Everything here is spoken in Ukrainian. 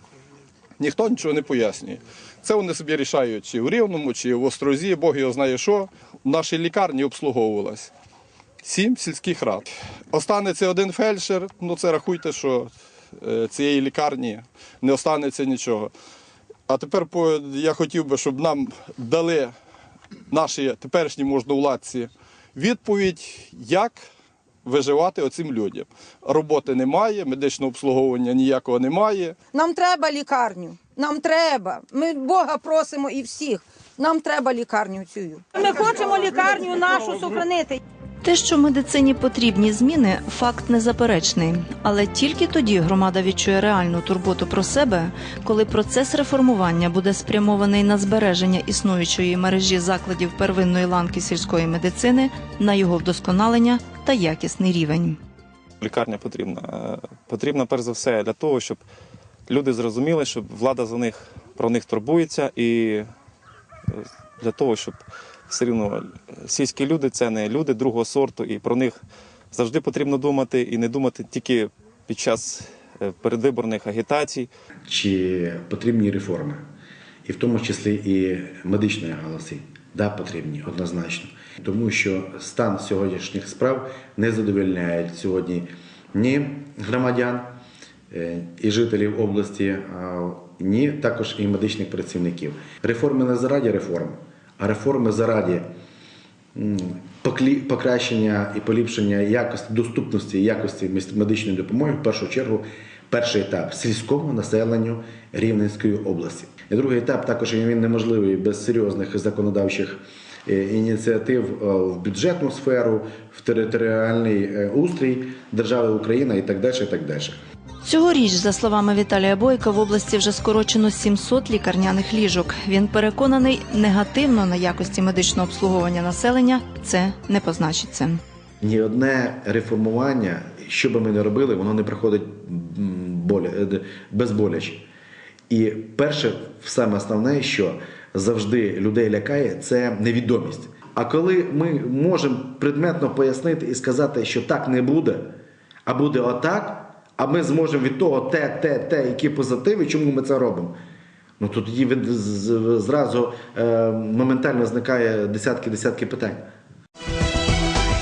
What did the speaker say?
ніхто нічого не пояснює. Це вони собі рішають чи в Рівному, чи в Острозі, Бог його знає що. В нашій лікарні обслуговувалась сім сільських рад. Останеться один фельдшер, ну це рахуйте, що е, цієї лікарні не останеться нічого. А тепер я хотів би, щоб нам дали наші теперішні можновладці відповідь, як виживати оцим людям. Роботи немає, медичного обслуговування ніякого немає. Нам треба лікарню. Нам треба. Ми Бога просимо і всіх. Нам треба лікарню цю. Ми хочемо лікарню нашу сохранити. Те, що медицині потрібні зміни, факт незаперечний. Але тільки тоді громада відчує реальну турботу про себе, коли процес реформування буде спрямований на збереження існуючої мережі закладів первинної ланки сільської медицини, на його вдосконалення та якісний рівень. Лікарня потрібна. Потрібна перш за все для того, щоб люди зрозуміли, щоб влада за них про них турбується, і е, для того, щоб все рівно сільські люди це не люди другого сорту, і про них завжди потрібно думати і не думати тільки під час е, передвиборних агітацій. чи потрібні реформи, і в тому числі і медичної галузі. Да, потрібні, однозначно. Тому що стан сьогоднішніх справ не задовольняє сьогодні ні громадян і жителів області, ні також і медичних працівників. Реформи не заради реформ, а реформи заради м, покращення і поліпшення якості доступності якості медичної допомоги в першу чергу. Перший етап сільському населенню Рівненської області. І другий етап також він неможливий без серйозних законодавчих е, ініціатив е, в бюджетну сферу, в територіальний е, устрій держави Україна і так далі. І так далі. Цьогоріч, за словами Віталія Бойка, в області вже скорочено 700 лікарняних ліжок. Він переконаний, негативно на якості медичного обслуговування населення це не позначиться. Ні одне реформування, що би ми не робили, воно не боля, е, безболяче. І перше, саме основне, що завжди людей лякає, це невідомість. А коли ми можемо предметно пояснити і сказати, що так не буде, а буде отак, а ми зможемо від того те, те, те, які позитиви, чому ми це робимо. Ну то тоді зразу е, моментально зникає десятки-десятки питань.